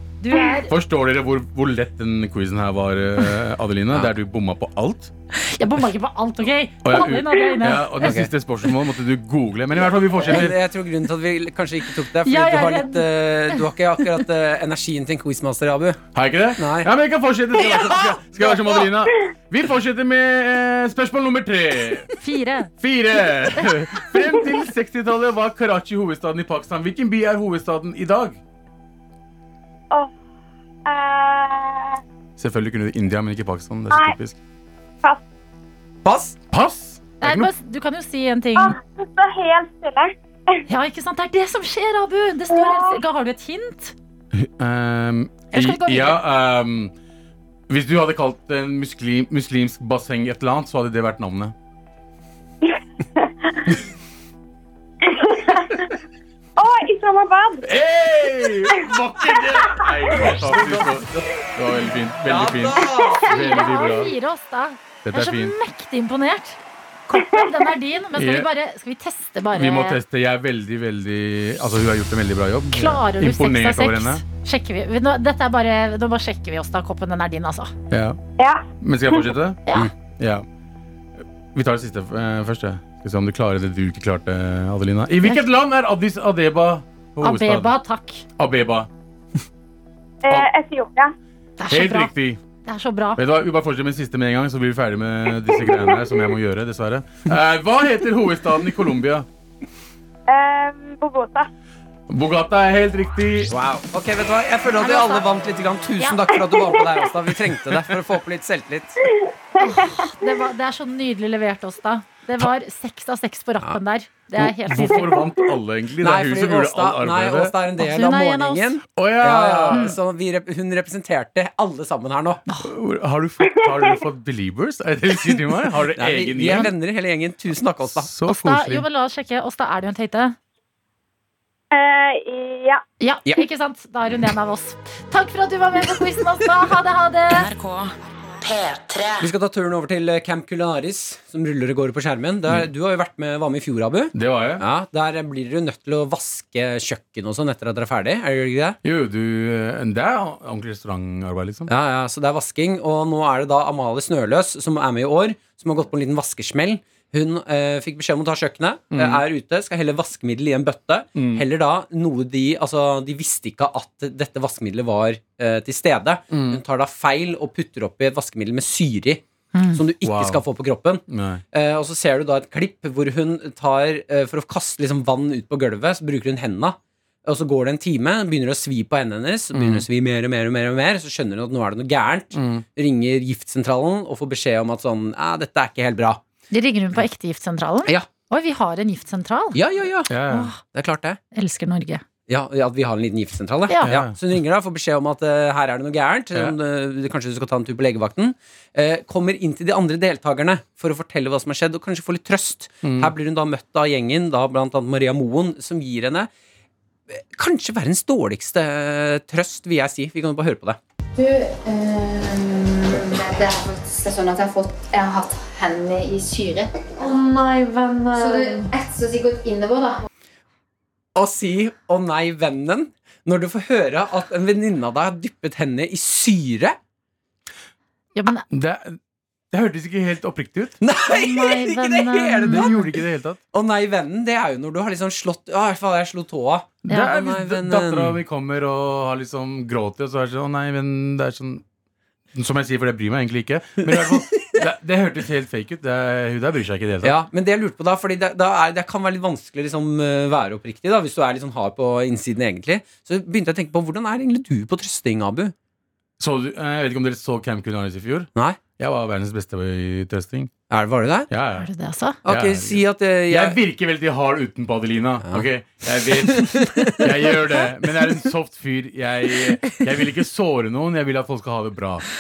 Du er Forstår dere hvor, hvor lett den quizen her var, eh, Adelina? Der du bomma på alt. Jeg bomma ikke på alt, OK? Og, jeg- Alle inne, alle inne. ja, og det Ok. siste spørsmålet måtte du google. Men i hvert fall, vi Men fortsetter. jeg tror grunnen til at vi kanskje ikke tok det, er fordi Ja, jeg du, har er litt, eh, du har ikke akkurat eh, energien til en quizmaster, Abu. Har jeg ikke det? Nei. Ja, men jeg kan fortsette. Skal, jeg- skal, jeg- skal jeg være som Adelina? Vi fortsetter med eh, spørsmål nummer tre. Fire. Fire! Frem til 60-tallet var Karachi hovedstaden i Pakistan. Hvilken by er hovedstaden i dag? Åh, Eh, Selvfølgelig kunne du India, men ikke Pakistan. Det er så Nei. typisk. Pass! Pass! Det Nei, er ikke noe bare- Du kan jo si en ting. ah, det står helt stille. Ja, ikke sant? Det er det som skjer, Abu! Det står helt stille. Har du et hint? Ehm, Eller skal vi gå videre? ja, ehm, Hvis du hadde kalt det en muslim, muslimsk basseng et eller annet, så hadde det vært navnet. Å, Islamabad! Hey! Var ikke det? Nei, fantastisk. Det var veldig fint. Ja Veldig fint. da! Ja, Veldig bra. fire oss, da. Dette Jeg er er så fint. mektig imponert. Koppen, den er din, men skal vi Ja. bare Skal vi teste, bare? Vi må teste. Jeg er veldig, veldig Altså, hun har gjort en veldig bra jobb. Klarer du seks av Imponert over henne. seks? Sjekker vi. Nå, dette er bare, nå bare sjekker vi oss, da. Koppen, den er din, altså. Ja. Ja. Men skal jeg fortsette? Mm. Ja. Ja. Vi tar det siste eh, først. jeg. Skal vi se om du klarer det du ikke klarte, Adelina. I hvilket land er Addis Adeba hovedstad? Abeba, takk. Abeba. Eh, Etiopia. Det er så Helt bra. riktig. Det er så bra. Vet du hva, Vi bare fortsetter med den siste med en gang, så blir vi ferdig med disse greiene her. Som jeg må gjøre, dessverre. Eh, hva heter hovedstaden i Colombia? Eh, Bogota. Bogata er helt riktig. Wow. Ok, vet du hva? Jeg føler at vi Er det alle også? vant litt. Grann. Tusen Ja. takk for at du var med deg, Åsta. Vi trengte det for å få opp litt selvtillit. Det, var, det er så nydelig levert oss, da. Det var seks av seks på rappen der. Det er helt nydelig. Hvorfor vant alle, egentlig? Det Nei, er hun som fordi gjorde Åsta, all nei, arbeidet. Åsta er en del Hun av er en av oss. Mm. morgenen. Å ja. Ja, ja. Så vi rep hun representerte alle sammen her nå. Har, du fått, har du fått believers? Er det det du sier til meg? Har du Nei, vi, egen vi er gjeng? venner hele gjengen. Tusen takk, Åsta. Så Åsta, jo, koselig. men la oss sjekke. Åsta, er du en tøyte? Eh, ja. Ja, Ja. ikke sant? Da er hun en av oss. Takk for at du var med på quizen, Åsta. Ha det, ha det. NRK P3 Vi skal ta turen over til eh, Camp Culinaris, som ruller og går på skjermen. Der, Du har jo vært med, var med i fjor, Abu. Det var jeg. Ja, Der blir dere jo nødt til å vaske kjøkken og sånn etter at dere er ferdig. Er dere ikke det? Jo, du eh, Det er ordentlig restaurantarbeid, liksom. Ja, ja, så det er vasking, og nå er det da Amalie Snøløs, som er med i år, som har gått på en liten vaskesmell. Hun eh, fikk beskjed om å ta kjøkkenet, Mm. eh, er ute, skal helle vaskemiddel i en bøtte. Heller da noe de Altså, de visste ikke at dette vaskemiddelet var eh, til stede. Mm. Hun tar da feil og putter oppi et vaskemiddel med syre i, som du ikke Mm. Wow. skal få på kroppen. Nei. Eh, og så ser du da et klipp hvor hun tar eh, For å kaste liksom vann ut på gulvet, så bruker hun henda. Og så går det en time, begynner det å svi på hendene hennes. så Begynner det å svi mer og mer og mer, og mer Så skjønner hun at nå er det noe gærent. Ringer giftsentralen og får beskjed om at sånn "Eh, dette er ikke helt bra. De ringer hun på ektegiftsentralen? Ja. Oi, vi har en giftsentral. Ja, ja, ja. Ja, ja. Åh, Det er klart, det. elsker Norge. Ja, At vi har en liten giftsentral, Ja. Så hun ringer da, får beskjed om at eh, her er det noe gærent. Ja. om, eh, kanskje du skal ta en tur på legevakten. Eh, kommer inn til de andre deltakerne for å fortelle hva som har skjedd, og kanskje få litt trøst. Mm. Her blir hun da møtt av gjengen, da blant annet Maria Moen, som gir henne eh, kanskje verdens dårligste eh, trøst, vil jeg si. Vi kan jo bare høre på det. Du, ehm, det er faktisk sånn at jeg har, fått, jeg har hatt hendene i syre. Å nei, venner. eh, Så du etser seg godt innover, da. Å si 'Å nei, vennen', når du får høre at en venninne av deg har dyppet henne i syre. Ja, men Det, det hørtes ikke helt oppriktig ut. Nei, nei, ikke i det vennen. hele Det tatt! gjorde ikke det i det hele tatt. Å nei, vennen, det er jo når du har liksom slått Å, faen, jeg slo tåa. Det Ja, er nei, hvis men- dattera mi kommer og har liksom gråter, og så er det sånn Å nei, men det er sånn Som jeg sier, for det bryr meg egentlig ikke. Men i hvert fall, det, det hørtes helt fake ut. Det, er- hun der bryr seg ikke i det hele tatt. Ja, men det jeg lurte på da, fordi det, da er, det kan være litt vanskelig å liksom, eh, være oppriktig da, hvis du er litt sånn hard på innsiden egentlig. Så begynte jeg å tenke på, hvordan er egentlig du på trøsting, Abu? Så du, eh, jeg vet ikke om dere så Camp Culinaris i fjor? Nei, Jeg var verdens beste i trøsting. er, det- var du der? Ja, er ja. du det, altså? Ok, Ja, si at eh, Jeg jeg... virker veldig hard utenpå Adelina. Ja. Ok, jeg vet Jeg gjør det. Men jeg er en soft fyr. Jeg, jeg vil ikke såre noen. Jeg vil at folk skal ha det bra.